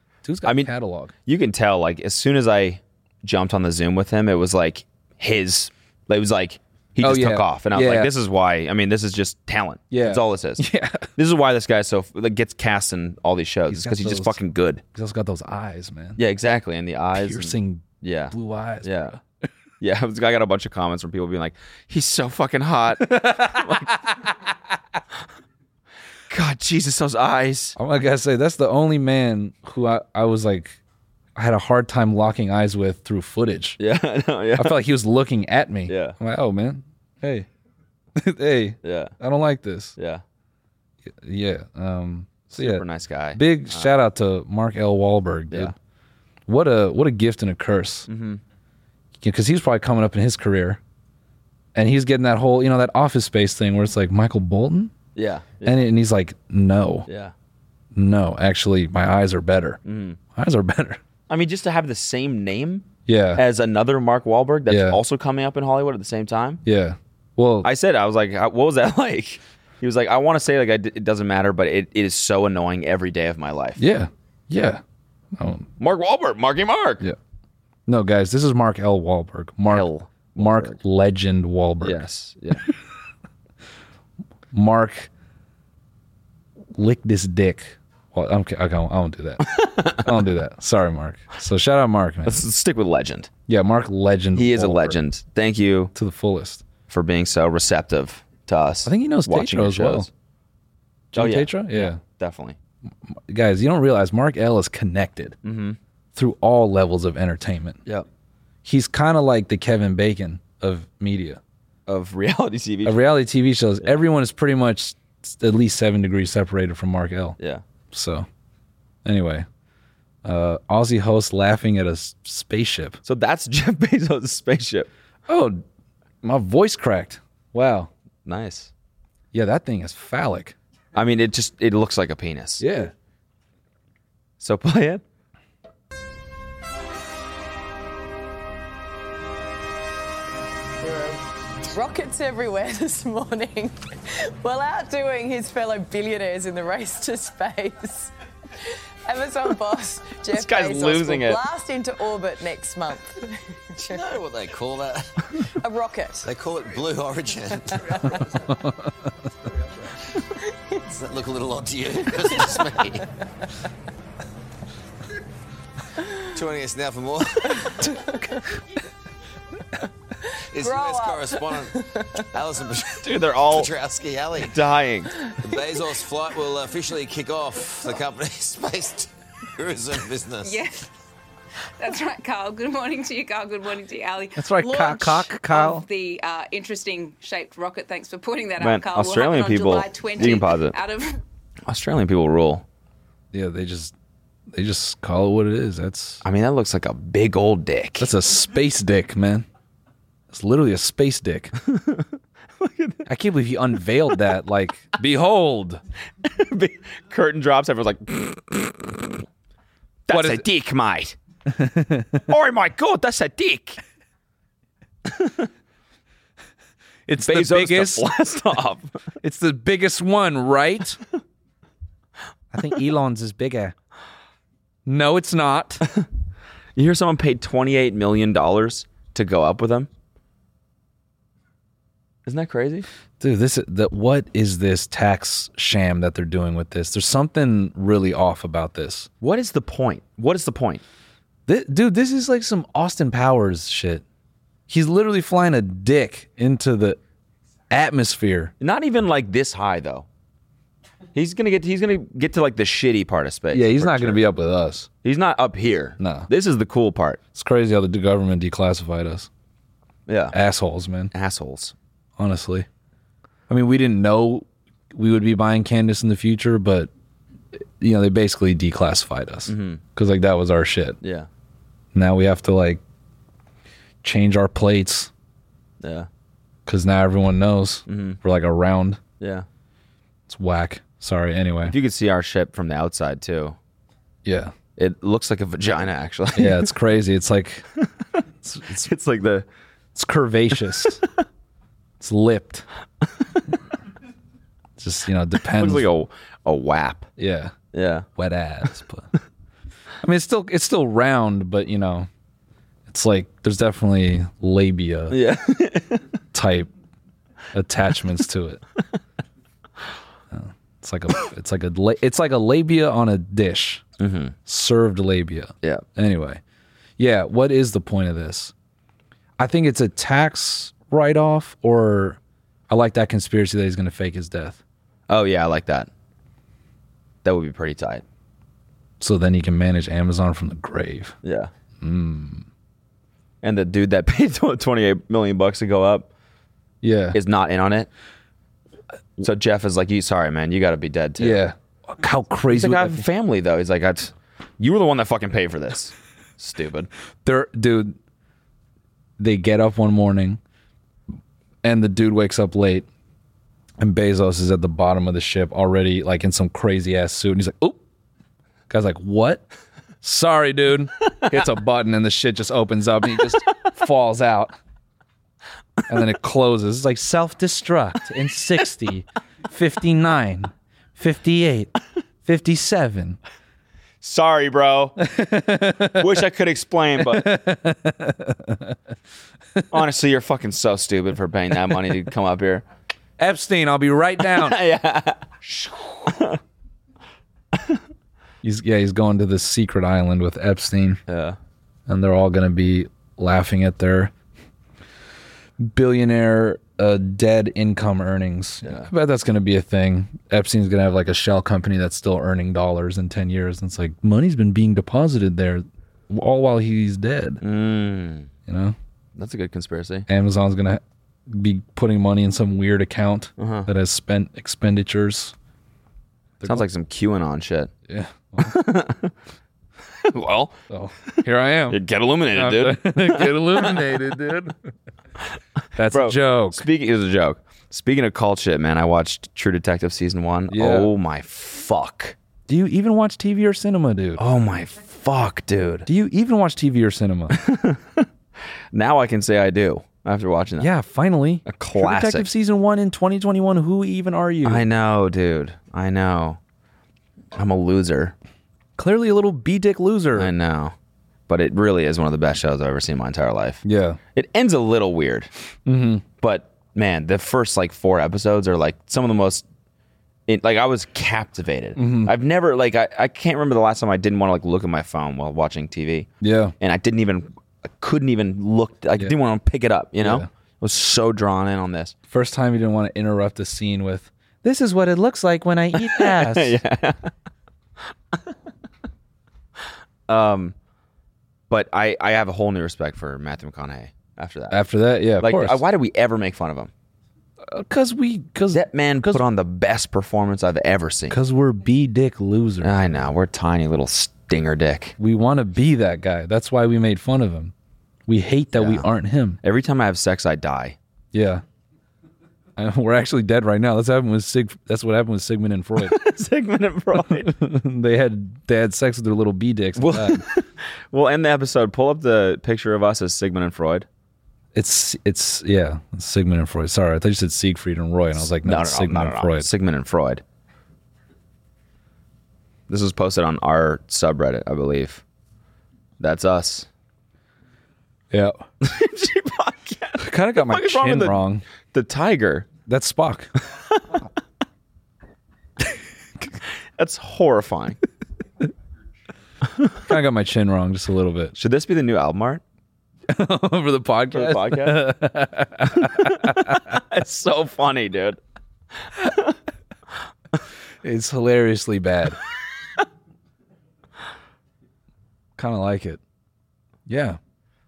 Dude's got I mean- a catalog. You can tell. Like as soon as I jumped on the Zoom with him, it was like his. It was like he Oh, just yeah. took off, and I was Yeah. like, "This is why." I mean, this is just talent. Yeah. that's all this is. Yeah. this is why this guy so like gets cast in all these shows. He's It's because got he's just those- fucking good. He's also got those eyes, man. Yeah, exactly. And the eyes. and- Piercing yeah. blue eyes. Yeah. Yeah, I was- I got a bunch of comments from people being like, "He's so fucking hot." I'm like, God God, Jesus, those eyes. I'm like I say, that's the only man who I, I was like, I had a hard time locking eyes with through footage. Yeah, I know. Yeah, I felt like he was looking at me. Yeah. I'm like, oh man, hey, hey, yeah, I don't like this. yeah. Yeah. Um. So Super yeah, nice guy. big shout out to Mark L. Wahlberg, dude. Yeah. Mm-hmm. What a what a gift and a curse. Because he was probably coming up in his career, and he's getting that whole you know that Office Space thing where it's like Michael Bolton, Yeah, yeah, and and he's like, no, yeah. no, actually, my eyes are better. Mm-hmm. My eyes are better. I mean, just to have the same name Yeah. as another Mark Wahlberg that's Yeah. also coming up in Hollywood at the same time. yeah. Well, I said, I was like, "How- what was that like? He was like, I want to say like I d- it doesn't matter, but it, it is so annoying every day of my life. yeah, yeah. Um, Mark Wahlberg, Marky Mark. Yeah. No, guys, this is Mark L. Wahlberg. Mark L. Mark Legend Wahlberg. Yes. Yeah. Mark Lick This Dick. Well, I'm, ki- I, don't, I don't do that. I don't do that. Sorry, Mark. So shout out Mark, man. Let's stick with legend. Yeah, Mark Legend. He is a Wahlberg legend. Thank you to the fullest. for being so receptive to us. I think he knows watching Tetra our as well. shows. Jim Oh, yeah. Tetra? Yeah. Definitely. Guys, you don't realize Mark L. is connected Mm-hmm. through all levels of entertainment. Yeah. He's kind of like the Kevin Bacon of media. Of reality TV. Of reality TV shows, everyone is pretty much s- at least seven degrees separated from Mark L. yeah. So, anyway, uh, Aussie host laughing at a s- spaceship. So that's Jeff Bezos' spaceship. Oh, my voice cracked. Wow. Nice. Yeah, that thing is phallic. I mean, it just it looks like a penis. Yeah. So play it. Rockets everywhere this morning, while outdoing his fellow billionaires in the race to space. Amazon boss Jeff guy's Bezos losing will it. blast into orbit next month. You know what they call that? A rocket. They call it Blue Origin. Does that look a little odd to you? 'Cause it's me. Joining us now for more is Grow US up. correspondent Alison Dude, they're all Petrowski Alley. dying. The Bezos flight will officially kick off the company's space tourism business. Yes. That's right, Carl. Good morning to you, Carl. Good morning to you, Ali. That's right, Ca- Launch cock, Carl. Of the uh, interesting shaped rocket. Thanks for pointing that Man, out, Carl. Australian people, we'll have it on you July 20 can pause it. Out of Australian people rule. Yeah, they just they just call it what it is. That's I mean, that looks like a big old dick. that's a space dick, man. It's literally a space dick. I can't believe he unveiled that. Like, behold, Big curtain drops. Everyone's like, "That's What is a it? dick, mate." oh my god, that's a dick. it's Bezos the biggest. to blast off. It's the biggest one, right? I think Elon's is bigger. No, it's not. You hear someone paid twenty-eight million dollars to go up with him? Isn't that crazy? Dude, this that what is this tax sham that they're doing with this? There's something really off about this. What is the point? What is the point? Thi- dude, this is like some Austin Powers shit. He's literally flying a dick into the atmosphere. Not even like this high though. He's gonna get. He's gonna get to like the shitty part of space. Yeah, he's for not sure. going to be up with us. He's not up here. No. This is the cool part. It's crazy how the d- government declassified us. Yeah. Assholes, man. Assholes. Honestly, I mean, we didn't know we would be buying Candace in the future, but you know, they basically declassified us because like that was our shit. Yeah. Now we have to like change our plates. Yeah. because now everyone knows Mm-hmm. we're like around. Yeah. It's whack. Sorry. Anyway. If you could see our ship from the outside too, Yeah. it looks like a vagina actually. Yeah. It's crazy. It's like it's, it's, it's like the it's curvaceous. it's lipped. Just you know depends. looks like a a wap. yeah. Yeah. Wet ass. But I mean, it's still it's still round, but you know, it's like there's definitely labia Yeah. type attachments to it. Uh, It's like a it's like a la- it's like a labia on a dish, served labia. Mm-hmm. yeah. Anyway, yeah. What is the point of this? I think it's a tax write off, or I like that conspiracy that he's going to fake his death. Oh yeah, I like that. That would be pretty tight. So then you can manage Amazon from the grave. Yeah. Mm. And the dude that paid tw- 28 million bucks to go up yeah. is not in on it. So Jeff is like, "You sorry, man. You got to be dead too." Yeah. How crazy He's like, I would that have family though. He's like, I t- "You were the one that fucking paid for this." Stupid. They're dude. They get up one morning, and the dude wakes up late, and Bezos is at the bottom of the ship already, like in some crazy ass suit, and he's like, "Oop." Guy's like, "What?" Sorry, dude. Hits a button, and the shit just opens up, and he just falls out, and then it closes. It's like self destruct in 60, 59, 58, 57. Sorry, bro. Wish I could explain, but honestly, you're fucking so stupid for paying that money to come up here. Epstein, I'll be right down. yeah. He's yeah, he's going to this secret island with Epstein. Yeah. And they're all gonna be laughing at their billionaire uh, dead income earnings. I bet that's gonna be a thing. Epstein's gonna have like a shell company that's still earning dollars in ten years, and it's like money's been being deposited there all while he's dead. Mm. You know? That's a good conspiracy. Amazon's gonna be putting money in some weird account Uh-huh. that has spent expenditures. Sounds like some QAnon shit. Yeah. well, so here I am. Get illuminated, dude. Get illuminated, dude. That's a joke. Speaking is a joke. Speaking of cult shit, man, I watched True Detective season one. Yeah. Oh my fuck. Do you even watch TV or cinema, dude? Oh my fuck, dude. Do you even watch TV or cinema? Now I can say I do after watching that. yeah, finally. A classic. Detective season one in 2021. Who even are you? I know, dude. I know. I'm a loser. Clearly a little b dick loser. I know. But it really is one of the best shows I've ever seen in my entire life. Yeah. It ends a little weird. Mm-hmm. But man, the first like four episodes are like some of the most. It, like I was captivated. Mhm. I've never like I, I can't remember the last time I didn't want to like look at my phone while watching TV. Yeah. and I didn't even I couldn't even look. I didn't want to pick it up. You know, Yeah. I was so drawn in on this. First time you didn't want to interrupt a scene with, this is what it looks like when I eat ass. yeah. um, but I I have a whole new respect for Matthew McConaughey after that. After that, yeah, of like course. I- why did we ever make fun of him? Because we, because that man put on the best performance I've ever seen. Because we're B dick losers. I know we're tiny little stinger dick. We want to be that guy. That's why we made fun of him. We hate that we Yeah. aren't him. Every time I have sex, I die. Yeah. Uh, We're actually dead right now. That's happened with Sig. That's what happened with Sigmund and Freud. Sigmund and Freud. they had they had sex with their little bee dicks. Uh, and died. We'll end the episode. Pull up the picture of us as Sigmund and Freud. it's it's yeah, it's Sigmund and Freud. Sorry, I thought you said Siegfried and Roy, and I was like, no, it's Sigmund and Freud. Sigmund and Freud. This was posted on our subreddit, I believe. That's us. Yeah. kind of got my What the fuck is wrong chin with the- wrong. The tiger. That's Spock. That's horrifying. kind of got my chin wrong just a little bit. Should this be the new album art? For the podcast. For the podcast? it's so funny, dude. It's hilariously bad. kind of like it. Yeah.